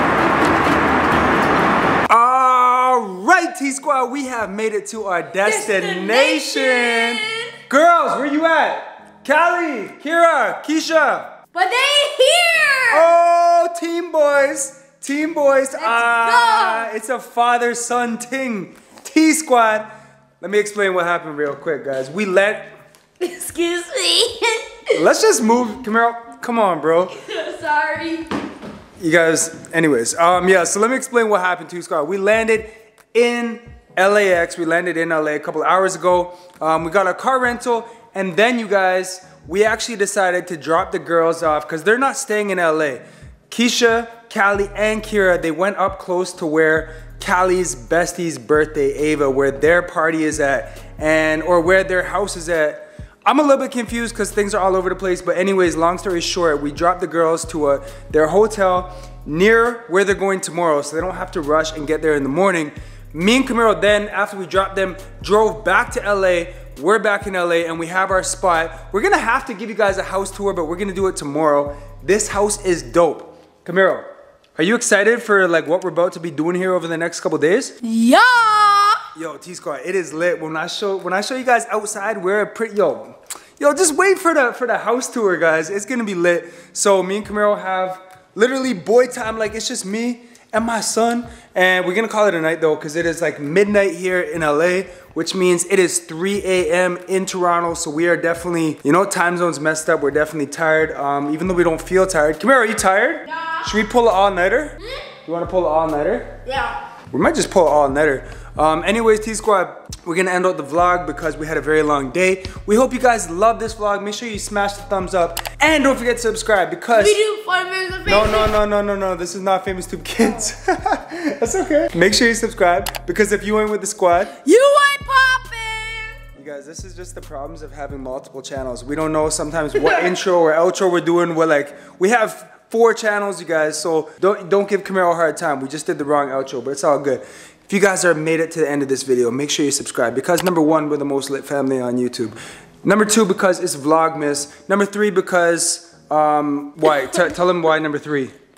All right, T Squad, we have made it to our destination. Girls, where you at? Cali, Kirah, Keshia. But they here! Oh, team boys, team boys. Ah, it's a father-son ting. T Squad. Let me explain what happened real quick, guys. We let. Excuse me. Let's just move. Come here. Come on, bro. Sorry. You guys, anyways, um, yeah, so let me explain what happened to Squad. We landed in LAX. We landed in LA a couple hours ago. Um, we got a car rental, and then you guys, we actually decided to drop the girls off because they're not staying in LA. Keshia, Cali, and Kirah, they went up close to where Cali's bestie's birthday, Ava, where their party is at, and or where their house is at. I'm a little bit confused because things are all over the place. But anyways, long story short, we dropped the girls to a, their hotel near where they're going tomorrow, so they don't have to rush and get there in the morning. Me and Kameiro then, after we dropped them, drove back to LA, we're back in LA and we have our spot. We're gonna have to give you guys a house tour, but we're gonna do it tomorrow. This house is dope. Kameiro, are you excited for like what we're about to be doing here over the next couple days? Yeah. Yo, T Squad, it is lit. When I show when I show you guys outside, we're pretty yo. Yo, just wait for the for the house tour, guys. It's gonna be lit. So me and Kameiro have literally boy time. Like it's just me and my son. And we're gonna call it a night though, because it is like midnight here in LA, which means it is 3 a.m. in Toronto. So we are definitely, you know, time zones messed up. We're definitely tired. Um, even though we don't feel tired. Kameiro, are you tired? Nah. Should we pull an all-nighter? You wanna pull an all-nighter? Yeah. We might just pull an all-nighter. Um, anyways, T-Squad, we're gonna end out the vlog because we had a very long day. We hope you guys love this vlog. Make sure you smash the thumbs up. And don't forget to subscribe because... We do minutes of No, no, no, no, no, no. This is not Famous Tube Kids. That's okay. Make sure you subscribe because if you ain't with the squad, You ain't popping. you guys, this is just the problems of having multiple channels. We don't know sometimes what intro or outro we're doing. We're like, we have four channels, you guys, so don't don't give Kameiro a hard time. We just did the wrong outro, but it's all good. If you guys are made it to the end of this video, make sure you subscribe because number one, we're the most lit family on YouTube. Number two, because it's Vlogmas. Number three, because um, why? Tell them why. Number three.